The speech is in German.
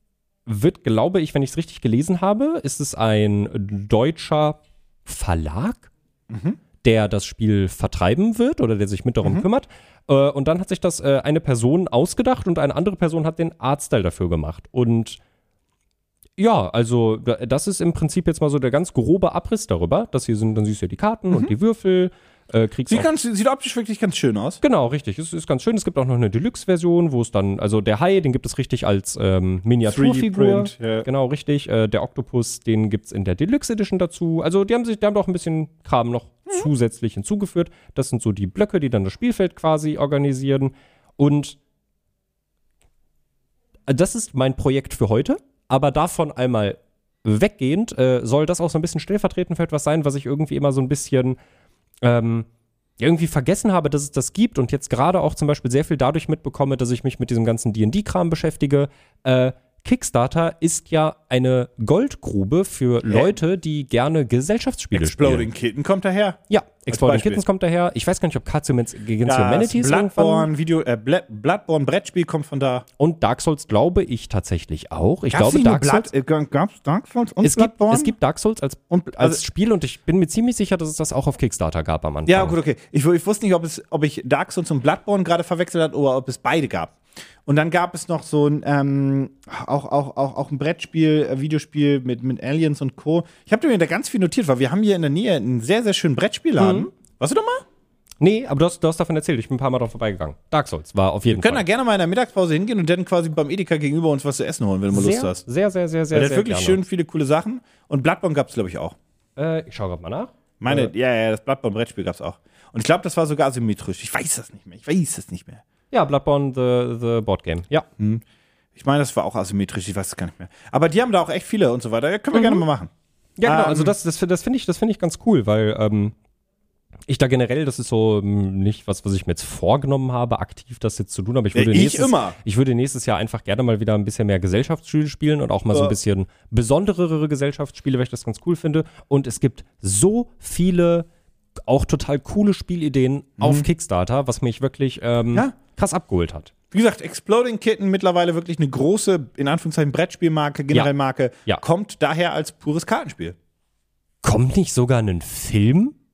wird, glaube ich, wenn ich es richtig gelesen habe, ist es ein deutscher Verlag, der das Spiel vertreiben wird oder der sich mit darum kümmert. Äh, und dann hat sich das äh, eine Person ausgedacht und eine andere Person hat den Artstyle dafür gemacht. Und ja, also da- das ist im Prinzip jetzt mal so der ganz grobe Abriss darüber. Das hier sind, dann siehst du ja die Karten und die Würfel. Äh, kriegst Sieht, auch ganz, sieht optisch wirklich ganz schön aus. Genau, richtig. Es ist ganz schön. Es gibt auch noch eine Deluxe-Version, wo es dann, also der Hai, den gibt es richtig als ähm, Miniaturfigur. 3D-Print, ja. Genau, richtig. Äh, der Oktopus, den gibt es in der Deluxe Edition dazu. Also die haben sich, die haben doch ein bisschen Kram noch zusätzlich hinzugeführt. Das sind so die Blöcke, die dann das Spielfeld quasi organisieren. Und äh, das ist mein Projekt für heute, aber davon einmal weggehend äh, soll das auch so ein bisschen stellvertretend für etwas sein, was ich irgendwie immer so ein bisschen ähm, irgendwie vergessen habe, dass es das gibt und jetzt gerade auch zum Beispiel sehr viel dadurch mitbekomme, dass ich mich mit diesem ganzen D&D-Kram beschäftige. Äh, Kickstarter ist ja eine Goldgrube für Leute, die gerne Gesellschaftsspiele Exploding spielen. Kitten kommt daher. Ja, Exploding Beispiel. Kittens kommt daher. Ich weiß gar nicht, ob Cards Against Das Humanities irgendwann Bloodborne, Video, äh, Bla- Bloodborne Brettspiel kommt von da. und Dark Souls glaube ich tatsächlich auch. Ich glaube Dark Dark Souls Blood, äh, gab's Dark Souls und es gibt, Bloodborne? es gibt Dark Souls als, Und- als also- Spiel und ich bin mir ziemlich sicher, dass es das auch auf Kickstarter gab am Anfang. Ja, gut, okay. Ich, wu- ich wusste nicht, ob, es, ob ich Dark Souls und Bloodborne gerade verwechselt hat oder ob es beide gab. Und dann gab es noch so ein, ähm, auch, auch, auch, auch ein Brettspiel, äh, Videospiel mit, mit Aliens und Co. Ich habe mir da ganz viel notiert, weil wir haben hier in der Nähe einen sehr, sehr schönen Brettspielladen. Mhm. Warst du da mal? Nee, aber du hast, du hast davon erzählt. Ich bin ein paar Mal drauf vorbeigegangen. Dark Souls war auf jeden Können da Fall. gerne mal in der Mittagspause hingehen und dann quasi beim Edeka gegenüber uns was zu essen holen, wenn du mal Lust sehr, hast. sehr, sehr, sehr, sehr, Der sehr hat wirklich gerne. schön viele coole Sachen. Und Bloodborne gab es, glaube ich, auch. Äh, ich schau gerade mal nach. Meine, ja, ja, das Bloodborne-Brettspiel gab es auch. Und ich glaube, das war sogar asymmetrisch. Ich weiß das nicht mehr. Ich weiß das nicht mehr. Ja, Bloodborne the, the Board Game. Ja, Ich meine, das war auch asymmetrisch, ich weiß es gar nicht mehr. Aber die haben da auch echt viele und so weiter. Ja, können wir Mhm. gerne mal machen. ja genau. Ähm, also das, das, das finde ich, das finde ich ganz cool, weil ähm, ich da generell, das ist so ähm, nicht was, was ich mir jetzt vorgenommen habe, aktiv das jetzt zu tun, aber ich würde Äh, ich nächstes, immer. ich würde nächstes Jahr einfach gerne mal wieder ein bisschen mehr Gesellschaftsspiele spielen und auch mal so ein Ja. bisschen besonderere Gesellschaftsspiele, weil ich das ganz cool finde. Und es gibt so viele auch total coole Spielideen auf Kickstarter, was mich wirklich ähm, Mhm. Ja. krass abgeholt hat. Wie gesagt, Exploding Kitten, mittlerweile wirklich eine große, in Anführungszeichen, Brettspielmarke, generell Ja. Marke, Ja. kommt daher als pures Kartenspiel. Kommt nicht sogar ein Film?